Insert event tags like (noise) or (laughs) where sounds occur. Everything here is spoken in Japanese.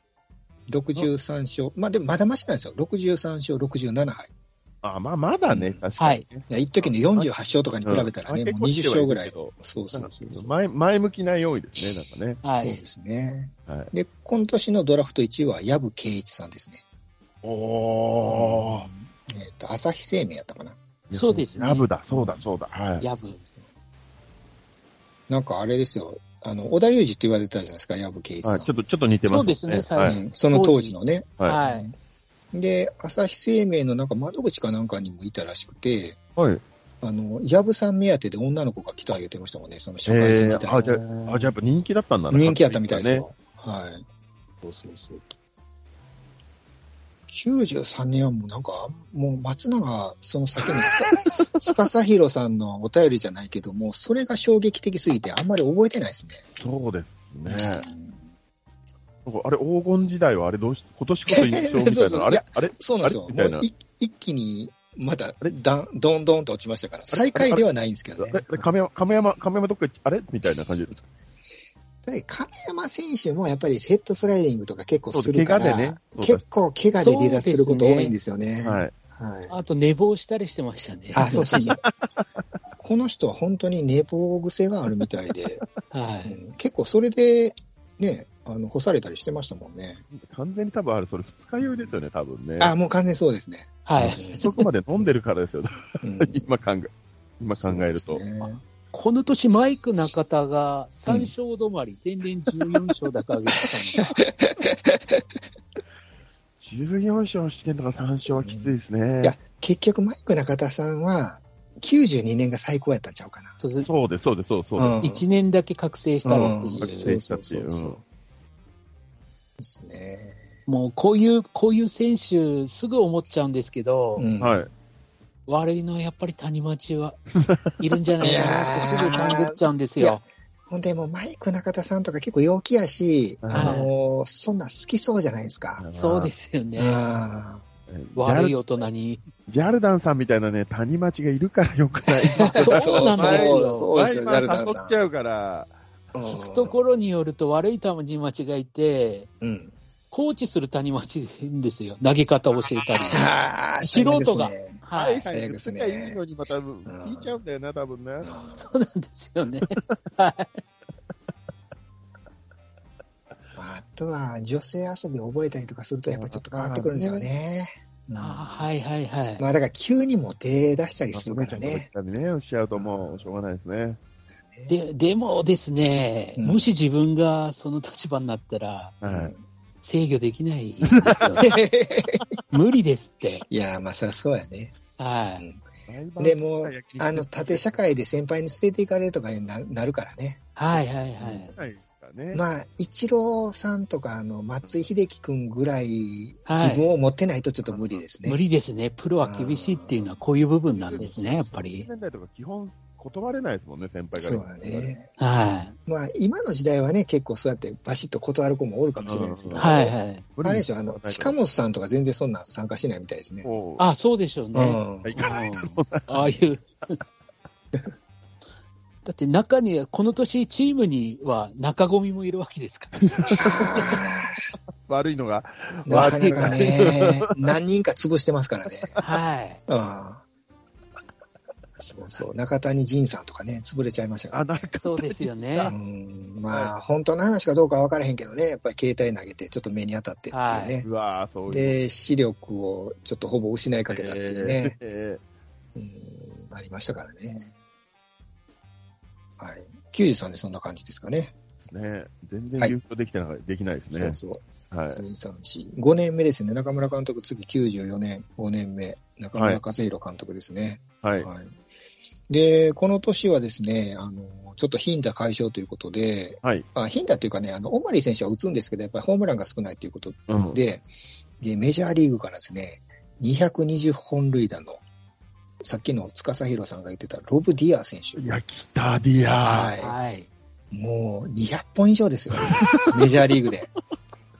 63勝。まあ、でもまだましなんですよ。63勝、67敗。いあ、まあ、まだね、確かにね。いや、一時の48勝とかに比べたらね、うんもう20勝ぐらい。結構そうそうそうそう。前前向きな用意ですね、なんかね。はそうい。ですね。はいで、今年のドラフト1位は、藪圭一さんですね。おー。えっ、と、朝日生命やったかな。そうですねラブだ、そうだ、そうだ。はい。やぶ。なんかあれですよ。あの、小田裕二って言われてたじゃないですか、藪圭一さはいん。ちょっと、ちょっと似てますそうですはねとい最うんその当時のね。ははい。で、朝日生命のなんか窓口かなんかにもいたらしくて、い。はい。あの、藪さん目当てで女の子が来た言ってましたもんね、その社会人え時ー、代。あ、じゃあ、あじゃあやっぱ人気だったんだね。人気やったみたいですね。よ。はい。そうそうそう。93年はもうなんか、もう松永、その先のつか、つかさひろさんのお便りじゃないけども、それが衝撃的すぎてあんまり覚えてないですね。そうですね。なんかあれ、黄金時代はあれどうし、今年こそ一勝みたいそな。うそうあいれやあれそうなんですよ。あれみたいなもうい一気に、またれだん、どんどんと落ちましたから、最下位ではないんですけどね。あれ亀山、亀山、亀山どっか行っあれみたいな感じです。で亀山選手もやっぱりヘッドスライディングとか結構そうすでるすか怪ら、我でね。そう結構怪我で離脱すること多いんですよね。だはい。はい。あと、寝坊したりしてましたね。あ、そうそうそう。この人は本当に寝坊癖があるみたいで、はうい。ん結構それで、ね、あの、干されたりしてましたもんね。完全に多分あれ、それ二日酔いですよね、多分ね。あ、もう完全にそうですね。はい。そこまで飲んでるからですよ。 (laughs) うん今考え、今考えると。そうですねこの年、マイク中田が3勝止まり、前年14勝だから上げてたのが、 14勝してんとか3勝はきついですいやね。結局、マイク中田さんは、92年が最高やったんちゃうかな。 (laughs) 突然そうです、そうです、そうですそうです。 1年だけ覚醒したっていう。覚醒したっていう。そうそううんそうそうですもうこういう、こういう選手、すぐ思っちゃうんですけど、ね。うんはい。悪いのはやっぱり谷町 (laughs) はいるんじゃないかなってすぐ勘ぐっちゃうんですいやよ。ほんで、もうマイク中田さんとか結構陽気やし、はい。あのーそんなん好きそうじゃないですか。そうですすよね。あジャ悪いル大人に。ジャルダンさんみたいなね、谷町がいるからよくない。そうそうなんですよ。そうですよ毎晩ジャルダンさん誘っちゃうから。ー聞くところによると悪い谷町がいて、うん。コーチする谷町がいるんですよ。投げ方を教えた (laughs) り。ああ、素人がそうですねはいい。さん最悪です言ねってりゃいいのに、また聞いちゃうんだよな、多分ね。そうなんですよね。はい。あとは、女性遊びを覚えたりとかすると、やっぱちょっと変わってくるんですよね。うんあーはいはいはい。まあ、だから急にも手出したりするからね。まあ。そういうことね、おっしゃるともう、しょうがないですね。で、でもですね、うんもし自分がその立場になったら、はい。制御できないですよ (laughs) ね無理ですって。 (laughs) いやー、まあ、そりゃそうやね。はうんい。でも、あの、縦社会で先輩に連れて行かれるとかにななるからね。はいはいはい。ないからね。まあ、一郎さんとか、あの、松井秀喜くんぐらい、はい自分を持ってないとちょっと無理ですね。無理ですね。プロは厳しいっていうのはこういう部分なんですね、やっぱり90。年代とか基本断れないですもんね、先輩かそら。うだね。はまあ、今の時代はね、結構そうやってバシッと断る子もおるかもしれないですけい。ど。はいはい。無理あれにでししょ。ょ、あの、近本さんとか全然そんな参加しないみたいですね。こうあ、そうでしょううね。ん。 (laughs) 行かないだろううんああいう。 (laughs) だって中には、この年チームには中込みもいるわけですから。悪いのが、なかなかね、何人か潰してま (laughs) すからね。はい。ああそうそう、中谷仁さんとかね、潰れちゃいましたからあ、なんか、そうですよう (laughs) ね。んまあ、本当の話かどうかは分からへんけどね、やっぱり携帯投げて、ちょっと目に当たってっていうね。うわぁ、そういう。で、視力をちょっとほぼ失いかけたっていうね、えうんありましたからね。はい。93でそんな感じですかね。ーね全然はい優勝できてない、できないですそねう。そう。はい。 1 2 3 4 5年目ですね。中村監督、次94年、5年目。中村和弘監督ですね。ははいい。。で、この年はですね、あの、ちょっと貧打解消ということで、はい。あ貧打っていうかね、あの、オマリー選手は打つんですけど、やっぱりホームランが少ないということうん。で、で、メジャーリーグからですね、220本塁打の、さっきの司弘さんが言ってたロブ・ディアー選手。いや、来たディアー。ははい。い。もう200本以上ですよ。 (laughs) メジャーリーグで。